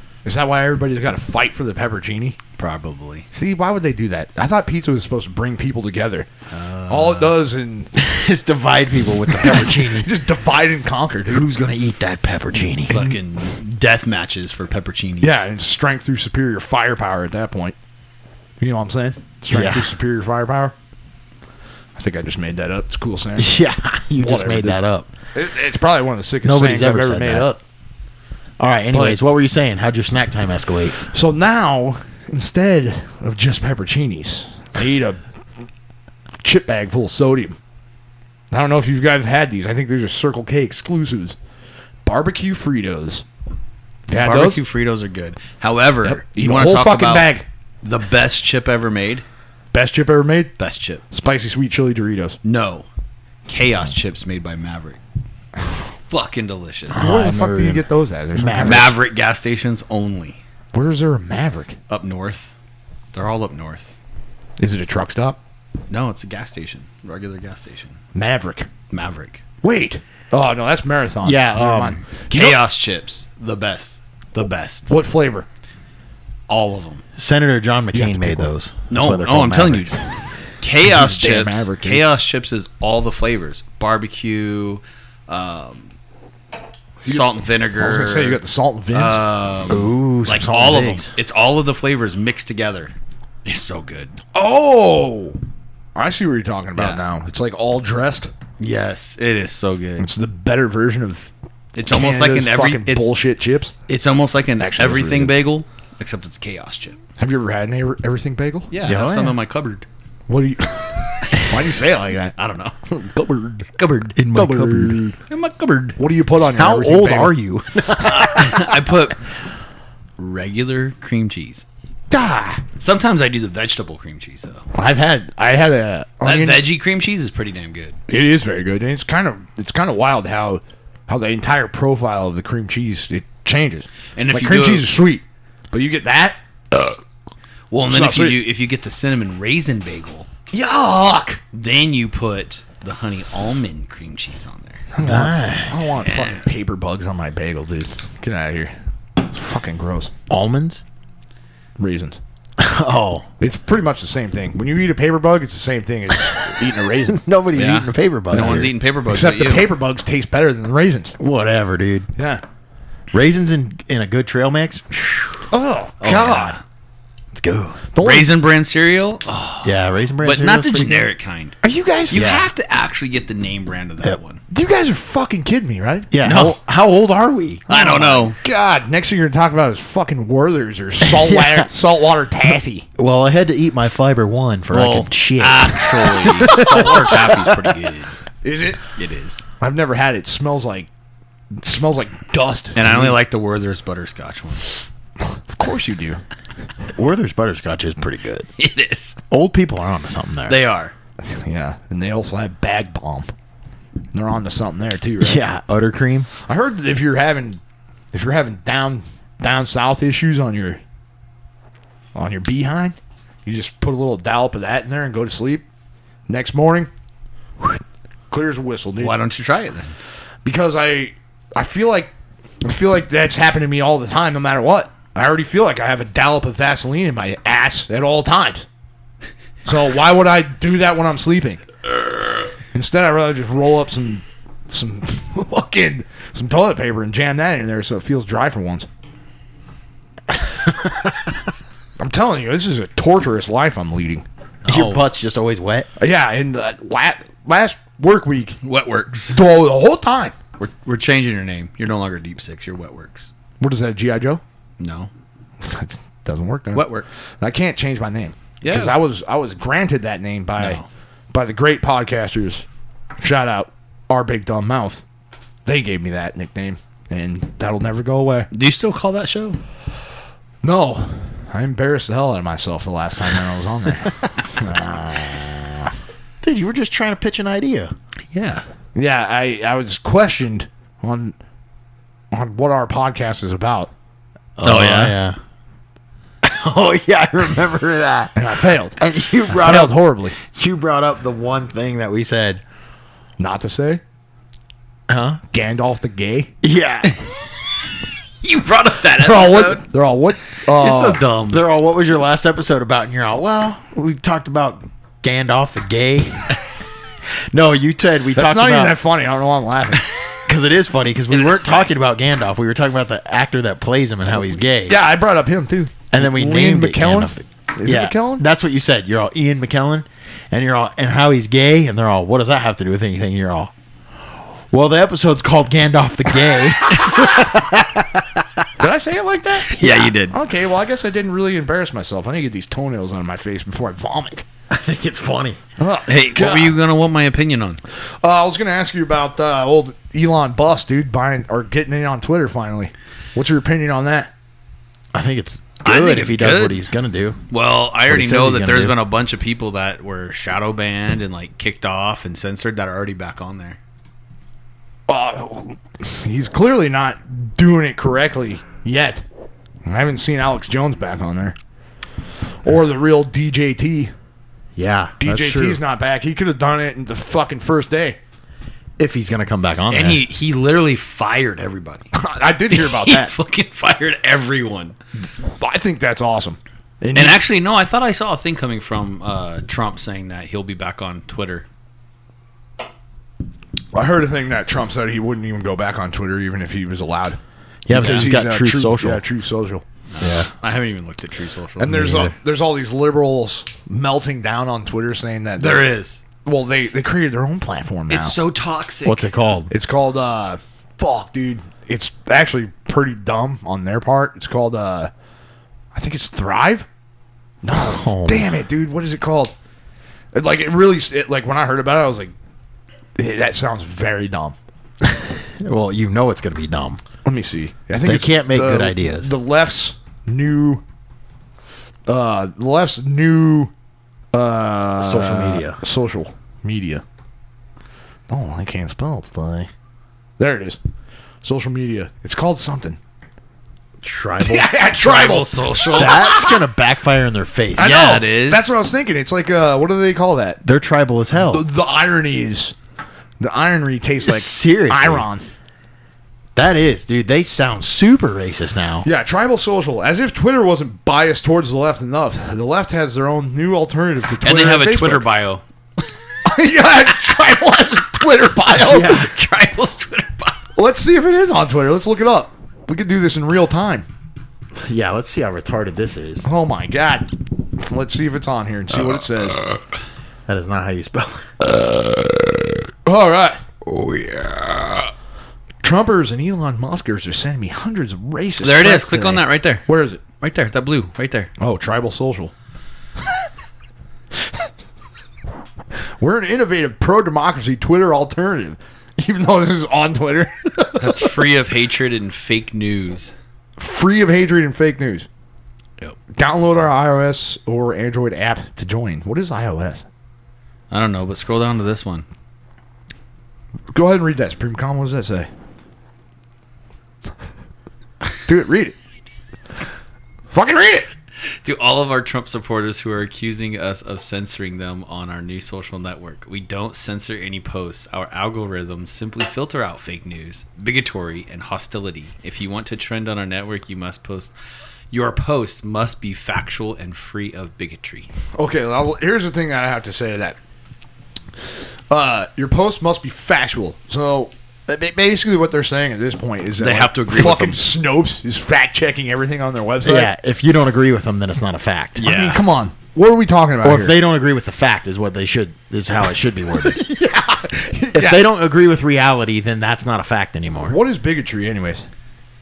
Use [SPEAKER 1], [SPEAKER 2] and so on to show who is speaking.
[SPEAKER 1] Is that why everybody's got to fight for the peppercini?
[SPEAKER 2] Probably.
[SPEAKER 1] See, why would they do that? I thought pizza was supposed to bring people together. All it does and
[SPEAKER 3] Just divide people with the peppercini.
[SPEAKER 1] just divide and conquer, dude.
[SPEAKER 3] Who's gonna eat that peppercini?
[SPEAKER 2] Fucking death matches for peppercini.
[SPEAKER 1] Yeah, and strength through superior firepower at that point. You know what I'm saying? Strength
[SPEAKER 3] Yeah.
[SPEAKER 1] through superior firepower. I think I just made that up. It's a cool saying.
[SPEAKER 3] Yeah, you just
[SPEAKER 1] Whatever,
[SPEAKER 3] made
[SPEAKER 1] dude.
[SPEAKER 3] that up.
[SPEAKER 1] It- it's probably one of the sickest
[SPEAKER 3] Nobody's
[SPEAKER 1] sayings
[SPEAKER 3] ever
[SPEAKER 1] I've ever
[SPEAKER 3] said
[SPEAKER 1] made
[SPEAKER 3] that.
[SPEAKER 1] up.
[SPEAKER 3] All right. Anyways, what were you saying? How'd your snack time escalate?
[SPEAKER 1] So now, instead of just pepperoncinis, I eat a chip bag full of sodium. I don't know if you guys have had these. I think these are Circle K exclusives. Barbecue Fritos. You had
[SPEAKER 2] Barbecue
[SPEAKER 1] those?
[SPEAKER 2] Fritos are good. However,
[SPEAKER 1] Eat
[SPEAKER 2] you
[SPEAKER 1] a
[SPEAKER 2] want to
[SPEAKER 1] whole
[SPEAKER 2] talk
[SPEAKER 1] fucking
[SPEAKER 2] about
[SPEAKER 1] bag.
[SPEAKER 2] the best chip ever made?
[SPEAKER 1] Best chip ever made?
[SPEAKER 2] Best chip.
[SPEAKER 1] Spicy sweet chili Doritos.
[SPEAKER 2] No. Chaos chips made by Maverick. Fucking delicious.
[SPEAKER 1] Where
[SPEAKER 3] I
[SPEAKER 1] the fuck
[SPEAKER 3] never
[SPEAKER 1] do you
[SPEAKER 3] even-
[SPEAKER 1] get those at? There's some kind of-
[SPEAKER 2] Maverick gas stations only.
[SPEAKER 1] Where is there a Maverick?
[SPEAKER 2] Up north. They're all up north.
[SPEAKER 1] Is it a truck stop?
[SPEAKER 2] No, it's a gas station. Regular gas station.
[SPEAKER 1] Maverick.
[SPEAKER 2] Maverick.
[SPEAKER 1] Wait. Oh no, that's Marathon.
[SPEAKER 3] Yeah,
[SPEAKER 1] Never
[SPEAKER 3] um,
[SPEAKER 1] mind.
[SPEAKER 2] Chaos chips. The best. The best.
[SPEAKER 1] What flavor?
[SPEAKER 2] All of them.
[SPEAKER 3] Senator John
[SPEAKER 1] have to
[SPEAKER 3] McCain
[SPEAKER 1] pick
[SPEAKER 3] made
[SPEAKER 1] one.
[SPEAKER 3] those. That's
[SPEAKER 2] No,
[SPEAKER 3] why they're
[SPEAKER 2] no,
[SPEAKER 3] called
[SPEAKER 2] I'm telling you.
[SPEAKER 3] Mavericks.
[SPEAKER 2] Chaos
[SPEAKER 1] Damn
[SPEAKER 2] chips.
[SPEAKER 1] Maverick, dude.
[SPEAKER 2] Chaos chips is all the flavors. Barbecue, um, salt and vinegar.
[SPEAKER 1] I was gonna say you got the salt and Vince.
[SPEAKER 2] um,
[SPEAKER 3] Ooh, some
[SPEAKER 2] like
[SPEAKER 3] salt
[SPEAKER 2] all of
[SPEAKER 3] and
[SPEAKER 2] them.
[SPEAKER 3] eggs.
[SPEAKER 2] It's all of the flavors mixed together. It's so good.
[SPEAKER 1] oh, I see what you're talking about
[SPEAKER 2] Yeah.
[SPEAKER 1] now. It's like all dressed.
[SPEAKER 2] Yes, it is so good.
[SPEAKER 1] It's the better version of
[SPEAKER 2] It's almost like
[SPEAKER 1] Canada's
[SPEAKER 2] an every.
[SPEAKER 1] fucking
[SPEAKER 2] It's,
[SPEAKER 1] bullshit chips.
[SPEAKER 2] it's almost like an
[SPEAKER 1] Actually, that's really
[SPEAKER 2] everything
[SPEAKER 1] good.
[SPEAKER 2] bagel, except it's chaos chip.
[SPEAKER 1] Have you ever had an ever- everything bagel?
[SPEAKER 2] Yeah,
[SPEAKER 3] Yeah,
[SPEAKER 2] I have
[SPEAKER 3] oh,
[SPEAKER 2] some
[SPEAKER 3] yeah.
[SPEAKER 2] in my cupboard.
[SPEAKER 1] What do you? Why do you say it like that?
[SPEAKER 2] I don't know.
[SPEAKER 1] Cupboard.
[SPEAKER 2] cupboard
[SPEAKER 3] in my cupboard.
[SPEAKER 2] in my cupboard.
[SPEAKER 1] What do you put on? your
[SPEAKER 3] How
[SPEAKER 1] everything
[SPEAKER 3] old
[SPEAKER 1] bagel?
[SPEAKER 3] are you?
[SPEAKER 2] I put regular cream cheese.
[SPEAKER 1] Ah,
[SPEAKER 2] Sometimes I do the vegetable cream cheese though.
[SPEAKER 1] I've had. I had a
[SPEAKER 2] That
[SPEAKER 1] onion.
[SPEAKER 2] veggie cream cheese is pretty damn good.
[SPEAKER 1] It is very good, and it's kind of it's kind of wild how how the entire profile of the cream cheese it changes.
[SPEAKER 2] And if
[SPEAKER 1] like
[SPEAKER 2] you
[SPEAKER 1] cream
[SPEAKER 2] do
[SPEAKER 1] cheese
[SPEAKER 2] it-
[SPEAKER 1] is sweet, but you get that
[SPEAKER 2] Well, and then
[SPEAKER 1] not
[SPEAKER 2] if you
[SPEAKER 1] sweet.
[SPEAKER 2] do, if you get the cinnamon raisin bagel,
[SPEAKER 1] yuck.
[SPEAKER 2] then you put the honey almond cream cheese on there.
[SPEAKER 1] I don't want fucking paper bugs on my bagel, dude. Get out of here. It's fucking gross.
[SPEAKER 3] Almonds?
[SPEAKER 1] Raisins.
[SPEAKER 3] Oh,
[SPEAKER 1] It's pretty much the same thing. When you eat a paper bug, it's the same thing as eating a raisin.
[SPEAKER 3] nobody's
[SPEAKER 2] Yeah.
[SPEAKER 3] eating a paper bug.
[SPEAKER 2] No one's
[SPEAKER 3] here.
[SPEAKER 2] eating paper bugs.
[SPEAKER 1] Except
[SPEAKER 2] but
[SPEAKER 1] the
[SPEAKER 2] you.
[SPEAKER 1] paper bugs taste better than the raisins.
[SPEAKER 3] Whatever, dude.
[SPEAKER 1] Yeah.
[SPEAKER 3] Raisins in, in a good trail mix.
[SPEAKER 1] Oh, God.
[SPEAKER 2] yeah.
[SPEAKER 3] Let's go.
[SPEAKER 1] The one-
[SPEAKER 2] raisin bran cereal, oh,
[SPEAKER 3] Yeah, raisin bran.
[SPEAKER 2] but
[SPEAKER 3] cereal's
[SPEAKER 2] not the
[SPEAKER 3] pretty good.
[SPEAKER 2] generic kind.
[SPEAKER 1] Are you guys?
[SPEAKER 2] You
[SPEAKER 1] You,
[SPEAKER 3] Yeah.
[SPEAKER 2] have to actually get the name brand of that
[SPEAKER 3] Yeah.
[SPEAKER 2] one.
[SPEAKER 1] guys are fucking kidding me, right?
[SPEAKER 3] Yeah.
[SPEAKER 2] No.
[SPEAKER 3] How, how old are we?
[SPEAKER 2] I don't know.
[SPEAKER 1] God, next thing you're gonna talk about is fucking Werther's or saltwater saltwater taffy.
[SPEAKER 3] Well, I had to eat my fiber one for I
[SPEAKER 2] Well, ah.
[SPEAKER 3] could shit.
[SPEAKER 2] actually, saltwater taffy's pretty good.
[SPEAKER 1] Is it?
[SPEAKER 2] It is.
[SPEAKER 1] I've never had it. it smells like it smells like dust.
[SPEAKER 2] And I only like the Werther's butterscotch one.
[SPEAKER 1] of course you do.
[SPEAKER 3] Werther's butterscotch is pretty good.
[SPEAKER 2] It is.
[SPEAKER 3] Old people are onto something there.
[SPEAKER 2] They are.
[SPEAKER 1] yeah, and they also have bag bomb. They're on to something there too, right?
[SPEAKER 3] yeah, utter cream.
[SPEAKER 1] I heard that if you're having if you're having down down south issues on your on your behind, you just put a little dollop of that in there and go to sleep. Next morning, clear as a whistle, dude.
[SPEAKER 2] Why don't you try it then?
[SPEAKER 1] because I I feel like I feel like that's happened to me all the time, no matter what. I already feel like I have a dollop of Vaseline in my ass at all times. So why would I do that when I'm sleeping? Instead, I'd rather just roll up some some fucking some toilet paper and jam that in there so it feels dry for once. I'm telling you, this is a torturous life I'm leading.
[SPEAKER 3] Your
[SPEAKER 2] Oh.
[SPEAKER 3] butt's just always wet.
[SPEAKER 1] Yeah, and uh, la- last work week,
[SPEAKER 2] Wet Works.
[SPEAKER 1] the whole- the whole time.
[SPEAKER 2] We're, we're changing your name. You're no longer Deep Six. You're Wet Works.
[SPEAKER 1] What is that, GI Joe?
[SPEAKER 2] No.
[SPEAKER 1] That doesn't work. Then.
[SPEAKER 2] Wet Works.
[SPEAKER 1] I can't change my name.
[SPEAKER 2] Yeah.
[SPEAKER 1] Because I was I was granted that name by
[SPEAKER 2] No.
[SPEAKER 1] by the great podcasters. Shout out our big dumb mouth. They gave me that nickname, and that'll never go away.
[SPEAKER 2] Do you still call that show?
[SPEAKER 1] No, I embarrassed the hell out of myself the last time that I was on there.
[SPEAKER 3] Dude, you were just trying to pitch an idea.
[SPEAKER 2] Yeah.
[SPEAKER 1] yeah, I I was questioned on on what our podcast is about,
[SPEAKER 2] Oh, yeah?
[SPEAKER 3] Oh yeah, I remember that.
[SPEAKER 1] and I failed. I
[SPEAKER 3] And you brought
[SPEAKER 1] failed
[SPEAKER 3] up
[SPEAKER 1] horribly.
[SPEAKER 3] you brought up the one thing that we said.
[SPEAKER 1] Not to say
[SPEAKER 3] Huh?
[SPEAKER 1] Gandalf the gay.
[SPEAKER 3] Yeah.
[SPEAKER 2] You brought up that
[SPEAKER 1] They're all
[SPEAKER 2] episode.
[SPEAKER 1] what? They're all what?
[SPEAKER 2] Oh, You're
[SPEAKER 1] Uh,
[SPEAKER 2] so dumb.
[SPEAKER 3] They're all what was your last episode about? And you're all, well, we talked about Gandalf the gay. no, you Ted, we
[SPEAKER 1] that's
[SPEAKER 3] talked
[SPEAKER 1] not even that
[SPEAKER 3] about
[SPEAKER 1] funny. I don't know why I'm laughing.
[SPEAKER 3] because it is funny because we
[SPEAKER 2] It is
[SPEAKER 3] weren't
[SPEAKER 2] funny.
[SPEAKER 3] talking about Gandalf. We were talking about the actor that plays him and how he's gay.
[SPEAKER 1] Yeah, I brought up him too.
[SPEAKER 3] And then we
[SPEAKER 1] Ian
[SPEAKER 3] named
[SPEAKER 1] McKellen?
[SPEAKER 3] It Gandalf.
[SPEAKER 1] Is it McKellen?
[SPEAKER 3] That's what you said. You're all Ian McKellen, and you're all and how he's gay, and they're all, what does that have to do with anything? You're all, well, the episode's called Gandalf the Gay.
[SPEAKER 1] Did I say it like that?
[SPEAKER 2] yeah, you did.
[SPEAKER 1] Okay, well, I guess I didn't really embarrass myself. I need to get these toenails out of my face before I vomit.
[SPEAKER 3] I think it's funny.
[SPEAKER 1] Ugh.
[SPEAKER 2] Hey, what
[SPEAKER 1] God.
[SPEAKER 2] were you gonna want my opinion on?
[SPEAKER 1] Uh, I was going to ask you about uh, old Elon Bus, dude, buying or getting in on Twitter finally. What's your opinion on that?
[SPEAKER 3] I think it's good
[SPEAKER 2] I think
[SPEAKER 3] if
[SPEAKER 2] it's
[SPEAKER 3] he does
[SPEAKER 2] good.
[SPEAKER 3] what he's gonna do.
[SPEAKER 2] Well, I
[SPEAKER 3] he
[SPEAKER 2] already
[SPEAKER 3] says
[SPEAKER 2] know
[SPEAKER 3] he's
[SPEAKER 2] that
[SPEAKER 3] gonna
[SPEAKER 2] there's
[SPEAKER 3] do.
[SPEAKER 2] been a bunch of people that were shadow banned and like kicked off and censored that are already back on there.
[SPEAKER 1] Uh, he's clearly not doing it correctly yet. I haven't seen Alex Jones back on there. Or the real DJT.
[SPEAKER 3] Yeah, that's true.
[SPEAKER 1] DJT's E not back. He could have done it in the fucking first day.
[SPEAKER 3] if he's gonna come back on.
[SPEAKER 2] And
[SPEAKER 3] there.
[SPEAKER 2] he he literally fired everybody.
[SPEAKER 1] I did hear about
[SPEAKER 2] he
[SPEAKER 1] that.
[SPEAKER 2] fucking fired everyone.
[SPEAKER 1] I think that's awesome.
[SPEAKER 2] And actually, no, I thought I saw a thing coming from uh, Trump saying that he'll be back on Twitter.
[SPEAKER 1] I heard a thing that Trump said he wouldn't even go back on Twitter even if he was allowed.
[SPEAKER 3] yeah, because he's got
[SPEAKER 1] uh,
[SPEAKER 3] Truth Social.
[SPEAKER 1] Yeah, True Social.
[SPEAKER 2] I haven't even looked at True Social.
[SPEAKER 1] And there's uh
[SPEAKER 3] neither.
[SPEAKER 1] there's all these liberals melting down on Twitter saying that
[SPEAKER 2] there
[SPEAKER 1] they're-
[SPEAKER 2] is.
[SPEAKER 1] Well, they they created their own platform now.
[SPEAKER 2] It's so toxic.
[SPEAKER 3] What's it called?
[SPEAKER 1] It's called uh fuck, dude. It's actually pretty dumb on their part. It's called uh I think it's Thrive. No,
[SPEAKER 3] Oh,
[SPEAKER 1] damn it, dude. What is it called? It, like it really it, like when I heard about it, I was like, "Eh, that sounds very dumb.
[SPEAKER 3] Well, you know it's gonna be dumb.
[SPEAKER 1] Let me see. I think
[SPEAKER 3] They
[SPEAKER 1] it's
[SPEAKER 3] can't make
[SPEAKER 1] the-
[SPEAKER 3] good ideas.
[SPEAKER 1] The left's new, uh, the left's new uh,
[SPEAKER 3] Social media.
[SPEAKER 1] social media. Oh, I can't spell it today. There it is. Social media. It's called something.
[SPEAKER 3] Tribal.
[SPEAKER 1] yeah,
[SPEAKER 2] tribal social?
[SPEAKER 3] That's gonna backfire in their face.
[SPEAKER 1] I
[SPEAKER 2] Yeah,
[SPEAKER 1] know.
[SPEAKER 2] it is.
[SPEAKER 1] That's what I was thinking. It's like uh, what do they call that?
[SPEAKER 3] They're tribal as hell.
[SPEAKER 1] The, the irony is, the irony tastes like
[SPEAKER 3] Seriously.
[SPEAKER 1] iron.
[SPEAKER 3] That is, dude. They sound super racist now.
[SPEAKER 1] Yeah, tribal social. As if Twitter wasn't biased towards the left enough. The left has their own new alternative to Twitter.
[SPEAKER 2] and they have a
[SPEAKER 1] Facebook.
[SPEAKER 2] Twitter bio.
[SPEAKER 1] yeah, tribal has a Twitter bio.
[SPEAKER 3] Yeah.
[SPEAKER 2] Tribal's Twitter bio.
[SPEAKER 1] Let's see if it is on Twitter. Let's look it up. We could do this in real time.
[SPEAKER 3] Yeah, let's see how retarded this is.
[SPEAKER 1] Oh my god. Let's see if it's on here and see what it says.
[SPEAKER 3] That is not how you spell.
[SPEAKER 1] All right. Oh yeah. Trumpers and Elon Muskers are sending me hundreds of racist.
[SPEAKER 2] There it
[SPEAKER 1] threats
[SPEAKER 2] is. Click on
[SPEAKER 1] today.
[SPEAKER 2] that right there.
[SPEAKER 1] Where is it?
[SPEAKER 2] Right there. That blue. Right there.
[SPEAKER 1] Oh, tribal social. We're an innovative pro democracy Twitter alternative. Even though this is on Twitter.
[SPEAKER 2] That's free of hatred and fake news.
[SPEAKER 1] Free of hatred and fake news.
[SPEAKER 2] Yep.
[SPEAKER 1] Download our iOS or Android app to join. What is iOS?
[SPEAKER 2] I don't know, but scroll down to this one.
[SPEAKER 1] Go ahead and read that. Supreme Con, what does that say? Do it. Read it. Fucking read it.
[SPEAKER 2] To all of our Trump supporters who are accusing us of censoring them on our new social network, we don't censor any posts. Our algorithms simply filter out fake news, bigotry, and hostility. If you want to trend on our network, you must post. Your posts must be factual and free of bigotry.
[SPEAKER 1] Okay, now, here's the thing that I have to say to that. Uh, your post must be factual. So Ba- ba- Basically, what they're saying at this point is that
[SPEAKER 2] They
[SPEAKER 1] like,
[SPEAKER 2] have to agree with
[SPEAKER 1] Fucking
[SPEAKER 2] them.
[SPEAKER 1] Snopes is fact checking everything on their website.
[SPEAKER 3] yeah, if you don't agree with them, then it's not a fact.
[SPEAKER 1] I mean,
[SPEAKER 2] Yeah.
[SPEAKER 1] come on. What are we talking about
[SPEAKER 3] Or if
[SPEAKER 1] here?
[SPEAKER 3] they don't agree with the fact, is what they should is how it should be worded. if
[SPEAKER 1] Yeah.
[SPEAKER 3] they don't agree with reality, then that's not a fact anymore.
[SPEAKER 1] what is bigotry, anyways?